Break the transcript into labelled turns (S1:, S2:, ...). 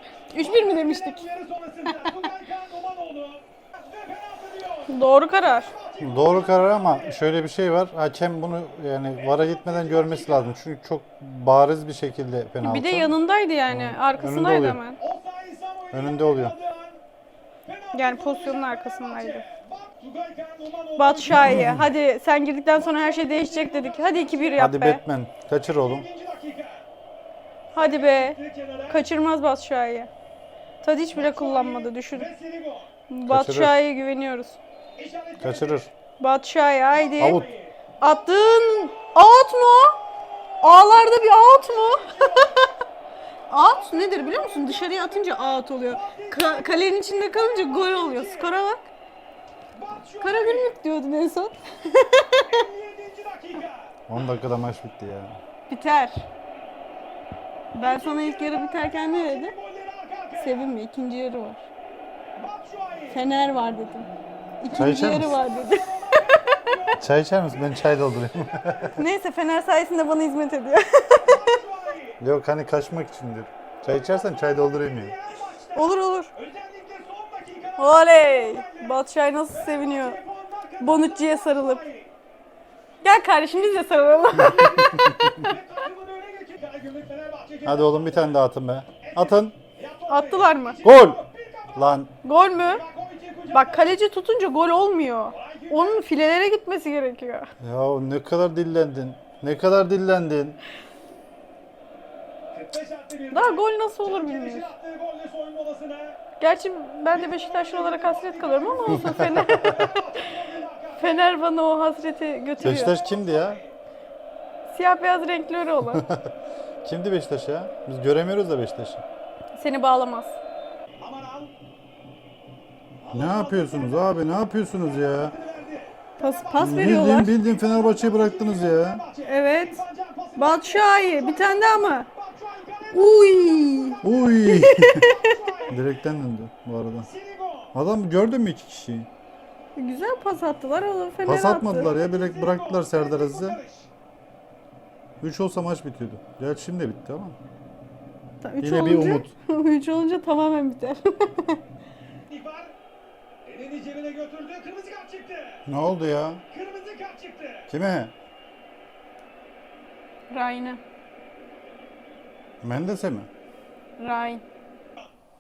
S1: 3-1 mi demiştik? Doğru karar.
S2: Doğru karar ama şöyle bir şey var. Hakem bunu yani VAR'a gitmeden görmesi lazım. Çünkü çok bariz bir şekilde penaltı.
S1: Bir de yanındaydı yani. Arkasındaydı
S2: oluyor.
S1: hemen.
S2: Önünde oluyor.
S1: Yani
S3: pozisyonu
S1: pozisyonun arkasındaydı. Batshuayi hadi sen girdikten sonra her şey değişecek dedik. Hadi 2-1 yap
S2: Hadi
S1: be.
S2: Batman kaçır oğlum.
S1: Hadi be. Kaçırmaz Batshuayi. Tadiç bile kullanmadı düşün. Batshuayi'ye güveniyoruz.
S2: Kaçırır.
S1: Batshuayi haydi.
S2: Avut.
S1: Attın. Out mu? Ağlarda bir out mu? out nedir biliyor musun? Dışarıya atınca out oluyor. Ka- kalenin içinde kalınca gol oluyor. Skora bak. Karagümrük diyordun en son.
S3: 57. dakika.
S2: 10 dakikada maç bitti ya.
S1: Biter. Ben sana ilk yarı biterken ne dedim? Sevinme ikinci yarı var. Fener var dedim.
S2: Çay
S1: İkinci
S2: içer
S1: yarı
S2: misin?
S1: var dedim.
S2: Çay içer misin? Ben çay doldurayım.
S1: Neyse Fener sayesinde bana hizmet ediyor.
S2: Yok hani kaçmak için diyor. Çay içersen çay doldurayım ya.
S3: Diğer maçta
S1: olur olur.
S3: Özellikle son dakika.
S1: Oley! Batshuayi nasıl seviniyor. Bonucci'ye sarılıp. Gel kardeşim biz de sarılalım.
S2: Hadi oğlum bir tane daha atın be. Atın.
S1: Attılar mı?
S2: Gol. Lan
S1: Gol mü? Bak kaleci tutunca gol olmuyor. Onun filelere gitmesi gerekiyor.
S2: ya ne kadar dillendin. Ne kadar dillendin.
S1: Daha gol nasıl olur bilmiyoruz. Gerçi ben de Beşiktaşlı olarak hasret kalıyorum ama olsun Fener. Fener bana o hasreti götürüyor.
S2: Beşiktaş kimdi ya?
S1: Siyah beyaz renkleri olan.
S2: Kimdi Beşiktaş ya? Biz göremiyoruz da Beşiktaş'ı.
S1: Seni bağlamaz.
S2: Ne yapıyorsunuz abi? Ne yapıyorsunuz ya?
S1: Pas, pas veriyorlar.
S2: Bildiğin bildiğin Fenerbahçe'yi bıraktınız ya.
S1: Evet. Batshuayi bir tane daha mı? Uy.
S2: Uy. Direkten döndü bu arada. Adam gördün mü iki kişiyi?
S1: Güzel pas attılar o Fener
S2: Pas
S1: attı.
S2: atmadılar ya. Direkt bıraktılar Serdar Aziz'e. 3 olsa maç bitiyordu. Gerçi şimdi de bitti ama.
S1: Üç
S2: Yine bir
S1: olunca,
S2: umut.
S1: Üç olunca tamamen biter.
S3: Elini cebine götürdü. Kırmızı kart çıktı.
S2: Ne oldu ya?
S3: Kırmızı kart çıktı.
S2: Kime?
S1: Ryan'e.
S2: Mendes'e mi?
S1: Ryan.